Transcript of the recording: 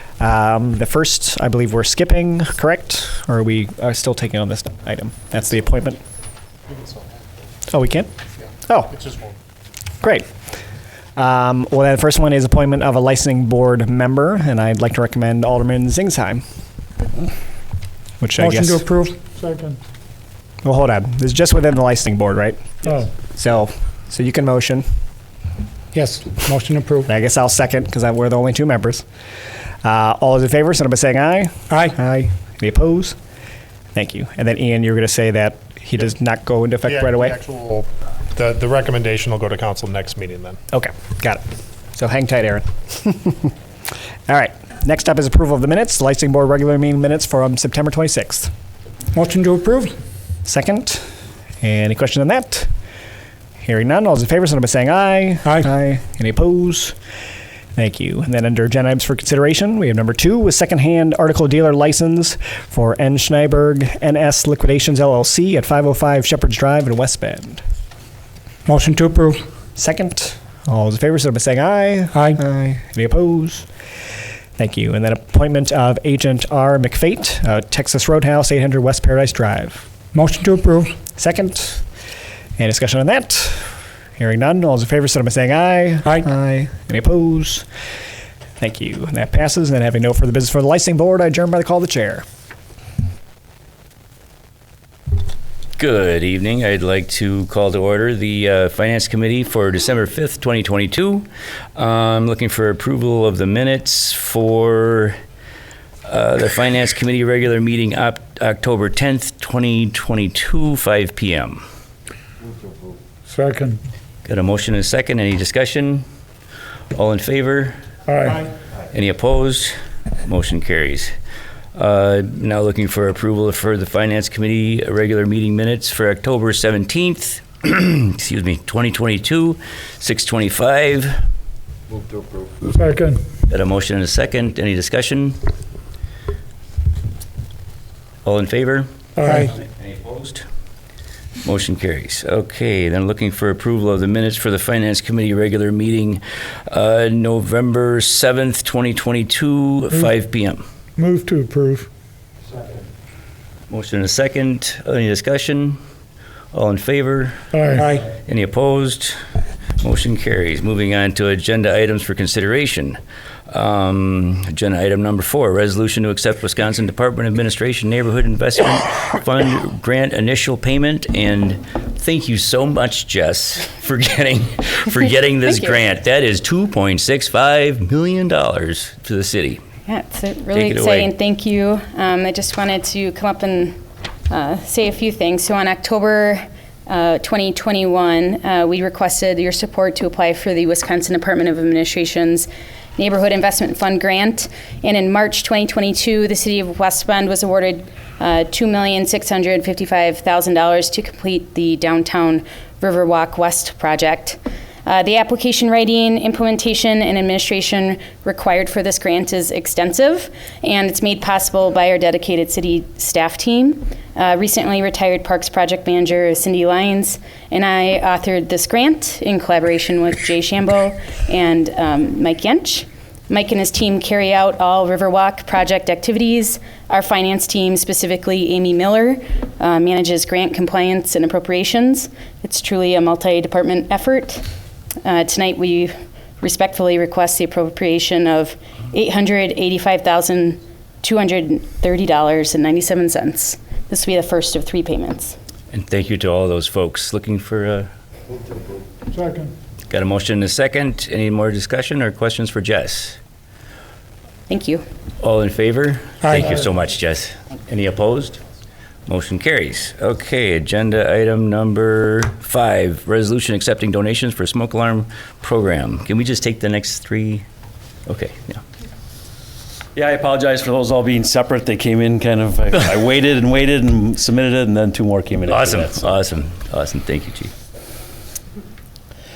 Um, the first, I believe we're skipping, correct? Or are we uh, still taking on this item? That's the appointment. Oh, we can? Oh, It's just one. Great. Um, well, then the first one is appointment of a licensing board member, and I'd like to recommend Alderman Zingsheim. Which I Motion guess. to approve. Second. well, hold on. This is just within the licensing board, right? Oh, So, so you can motion. yes, motion approved. And I guess I'll second because we're the only two members. Uh, all those in favor, send up by saying aye. Aye. Aye. Any opposed? Thank you. And then Ian, you're going to say that he does not go into effect right away. The, actual- the the recommendation will go to council next meeting then. Okay, got it. So hang tight, Aaron. All right. Next up is approval of the minutes, licensing board regular meeting minutes from September 26th. Motion to approve. Second, any questions on that? Hearing none, all those in favor, signify by saying aye. Aye. Aye. Any opposed? Thank you. And then under agenda items for consideration, we have number two with secondhand article dealer license for N. Schneiberg NS Liquidations LLC at 505 Shepherd's Drive in West Bend. Motion to approve. Second, all those in favor, signify by saying aye. Aye. Aye. Any opposed? Thank you. And then appointment of Agent R. McFate, uh, Texas Roadhouse, 800 West Paradise Drive. Motion to approve. Second. Any discussion on that? Hearing none, all those in favor, signify by saying aye. Aye. Aye. Any opposed? Thank you. And that passes. And having no further business for the licensing board, I adjourn by the call of the chair. Good evening. I'd like to call to order the uh, Finance Committee for December 5th, 2022. I'm looking for approval of the minutes for uh, the Finance Committee regular meeting op- October 10th, 2022, 5 p.m. Second. Got a motion and a second. Any discussion? All in favor? Aye. Any opposed? Motion carries. Uh, Now looking for approval for the Finance Committee uh, regular meeting minutes for October 17th, excuse me, 2022, 6:25. Second. Got a motion and a second. Any discussion? All in favor? Aye. Any opposed? Motion carries. Okay, then looking for approval of the minutes for the Finance Committee regular meeting, uh, November 7th, 2022, 5 PM. Move to approve. Motion and a second. Any discussion? All in favor? Aye. Any opposed? Motion carries. Moving on to agenda items for consideration. Um, Agenda item number four, resolution to accept Wisconsin Department of Administration Neighborhood Investment Fund Grant Initial Payment. And thank you so much, Jess, for getting, for getting this grant. That is $2.65 million to the city. Yeah, it's uh, really Take it away. exciting. Thank you. Um, I just wanted to come up and uh, say a few things. So on October uh, 2021, uh, we requested your support to apply for the Wisconsin Department of Administration's Neighborhood Investment Fund grant. And in March 2022, the City of West Bend was awarded uh, $2,655,000 to complete the downtown Riverwalk West project. Uh, the application writing, implementation, and administration required for this grant is extensive, and it's made possible by our dedicated city staff team. Uh, recently retired Parks Project Manager Cindy Lyons and I authored this grant in collaboration with Jay Shambo and um, Mike Yench. Mike and his team carry out all Riverwalk project activities. Our finance team, specifically Amy Miller, uh, manages grant compliance and appropriations. It's truly a multi department effort. Uh, tonight, we respectfully request the appropriation of $885,230.97. This will be the first of three payments. And thank you to all those folks. Looking for a, Second. got a motion and a second. Any more discussion or questions for Jess? Thank you. All in favor? Aye. Thank you so much, Jess. Any opposed? Motion carries. Okay, agenda item number five, resolution accepting donations for smoke alarm program. Can we just take the next three? Okay, yeah. Yeah, I apologize for those all being separate. They came in kind of, I I waited and waited and submitted it, and then two more came in. after Awesome, that, so. awesome, awesome. Thank you, Chief.